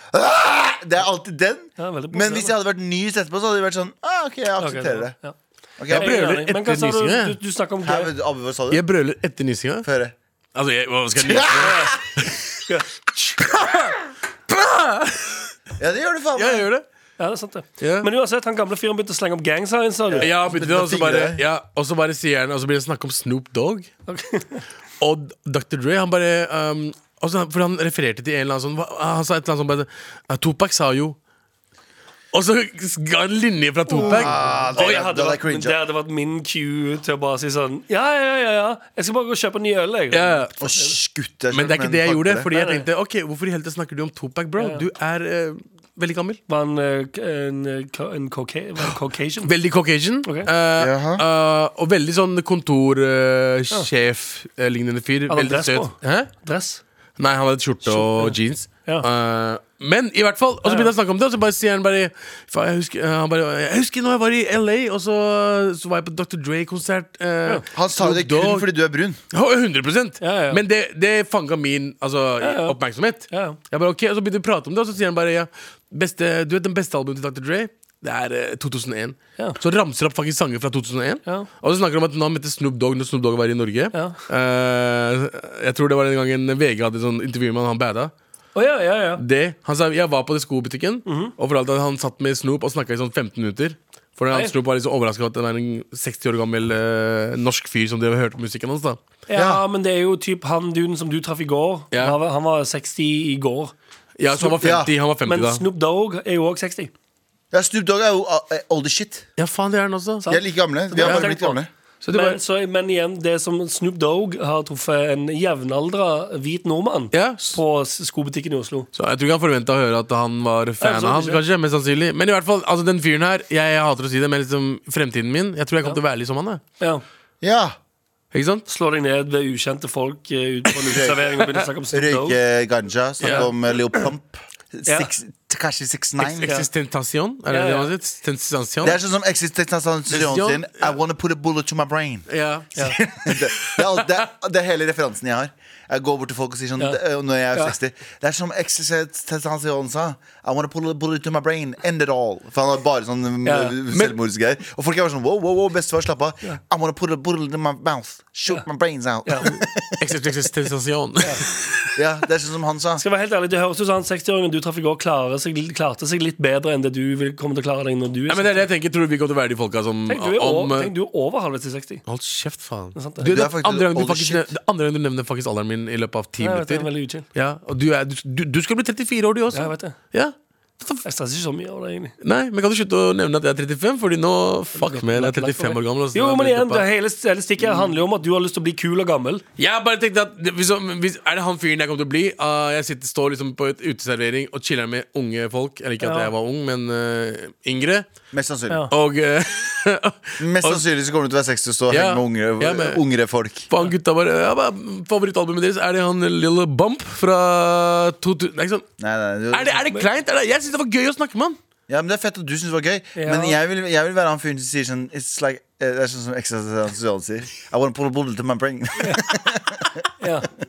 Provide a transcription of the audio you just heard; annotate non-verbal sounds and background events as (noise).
«Æ!» Ah! Det er alltid den. Ja, veldig men hvis det hadde vært nys etterpå, så hadde det vært sånn ah, OK, jeg Ok, aksepterer det. Ja. Ok, jeg Jeg er brøler enig. Men hva etter sa du? nysingen, jeg. Du, du snakker om Hæ, det. men Abbe, hva sa du? Jeg brøler etter nysinga. Få høre. Altså, jeg, hva (laughs) skal jeg nyse? Ja, det gjør du faen Ja, meg. jeg gjør det. Ja, det er sant, det. Ja. Men uansett, han gamle fyren begynte å slenge opp gangs her, sa du. Ja, begynte det, og så Fingre. bare, ja, og så bare sier han Og så blir det snakk om Snoop Dogg. Og Dr. Dre, han bare um, og så- For han refererte til en eller annen sånn hva- Han sa et eller annet sånn bare «Ja, Tupac sa jo Og så ga han linje fra Tupac. Ah, det- og Jeg jeg hadde Da hadde jeg vært, men cringet. det hadde vært min cue til å bare si sånn Ja, ja, ja, ja. jeg skal bare gå og kjøpe en ny øl. Jeg. ja, Og skutt deg selv, men det er ikke det jeg gjorde. takler Fordi jeg tenkte OK, hvorfor i helvete snakker du om Tupac, bro? Du er eh, veldig gammel. Var han eh, k- en, eh, ca- en, coca var han caucasian? Veldig caucasian. Ok. eh, eh, og veldig sånn eh, kontorsjef-lignende eh, fyr. Hadde han Veldig dress søt. på? Hæ? Dress? Nei, han hadde skjorte og jeans. Ja. Eh, men i hvert fall, og så begynte jeg å snakke om det, og så bare sier han bare, faen, jeg husker, eh, han bare Jeg husker når jeg var i LA, og så, så var jeg på Dr. Dre-konsert. eh, Han sa jo det kun Dogg. fordi du er brun. Ja, 100 Ja, ja. Men det, det fanga min altså, ja. oppmerksomhet. Ja, ja. Jeg bare, ok, og Så begynte vi å prate om det, og så sier han bare ja, beste, Du vet den beste albumet til Dr. Dre? Det er eh, 2001. Ja. Så ramser han opp faktisk sanger fra 2001. Ja. Og så snakker han om at han møtte Snoop Dogg når Snoop Dogg var i Norge. Ja. Eh, jeg tror det var den gangen VG hadde sånn intervju med han, han bada. Å ja, ja, ja. Det, han sa jeg var på det skobutikken, Mhm. og fortalte at han satt med Snoop og snakka i sånn 15 minutter. For han Nei. Snoop var liksom overraska over at det var en 60 år gammel eh, norsk fyr som drev og hørte på musikken hans. da Ja, men det er jo typ han duden som du traff i går. Ja. Han, var, han var 60 i går. Ja, så han var Snoop- 50, han var 50 Men da Snoop Dogg er jo òg 60. Ja, Snoop Dogg er jo uh, old as shit. Ja, faen, det er han også De er like gamle. De har Ja, bare tenk blitt på gamle. Så det Men, var, så, men igjen, det som Snoop Dogg har truffet en jevnaldra hvit nordmann Ja. på s- skobutikken i Oslo. så jeg tror ikke han forventa å høre at han var fan Ja, så av han, ikke. kanskje, mest sannsynlig Men i hvert fall, altså den fyren her, jeg, jeg hater å si det, men liksom fremtiden min Jeg tror jeg kommer til å være litt som han, jeg. Ja. Ja. Ikke sant? Slå deg ned ved ukjente folk eh, ute på en uteservering og begynne å snakke om Snoop Dogg. Røyke ganja. Snakke Ja. om uh, Leo Plump. Ja. Six, Tekashi 69. Existentation, er det Ja, det ja. man sier? Existentation? Det er sånn som eksistensen sin. I wanna put a bullet to my brain. Ja. Det, det, er, alt- det, er, det er hele referansen jeg har. Jeg går bort til folk og sier sånn Ja. det- når jeg er Ja. 60. Det er som eksistensen sa. I wanna put a bullet to my brain. End it all. For han har bare sånn Ja. mm, selvmordsgreier. Og folk er bare sånn wow, wow, wow, bestefar, slapp av. I wanna put a bullet in my mouth. Shoot my brains out. Ja. Exist- (laughs) Existentation. Ja, det er sånn som han sa. Skal jeg være helt ærlig, Det høres ut som han 60-åringen du traff i går, klarer seg, klarte seg litt bedre enn det du vil komme til å klare deg når du Nei, er men det er det jeg tenker, tror du vi kommer til å være de folka som Tenk, du er om, over, eh, tenk, du er over halvveis til 60. Hold kjeft, faen. er sant, Du, det, det. Du er er faktisk andre gang du old as faktisk, shit. nev- det er andre gang du nevner faktisk alderen min i løpet av ti Ja, jeg vet, det er minutter. veldig uchill. Ja, og du, er, du, du, du skal bli 34 år, du også. Ja, jeg vet det. Ja. Jeg stresser ikke så mye over det, egentlig. Nei, men kan du slutte å nevne at jeg er 35? Fordi nå, fuck meg, jeg er 35 år gammel. og så Jo, er jeg men blitt igjen, det pappa. hele, hele stikket her handler jo om at du har lyst til å bli kul og gammel. Jeg bare tenkte at det- hvis, hvis, Er det han fyren jeg kommer til å bli? Ah, jeg sitter, står liksom på et uteservering og chiller med unge folk. Eller ikke at Ja. jeg var ung, men eh, yngre. Mest sannsynlig. Ja. Og eh, (laughs) Mest sannsynlig så kommer du til å være 60 og stå og Ja. henge med unge, Ja, men- ungere folk. faen, gutta bare, ja, bare Favorittalbumet deres, er det han Lille Bump fra 2000? Nei, ikke sant? Nei, nei, du, Er det, er det sånn- kleint? Er det, jeg syns det var gøy å snakke med han. Ja, men Det er fett at du syns det var gøy, Ja. men jeg vil, jeg vil være han fyren som sier sånn It's like Eh, Det er sånn som eksistensialen sier. I want to pull a bullet to my brain. Ja.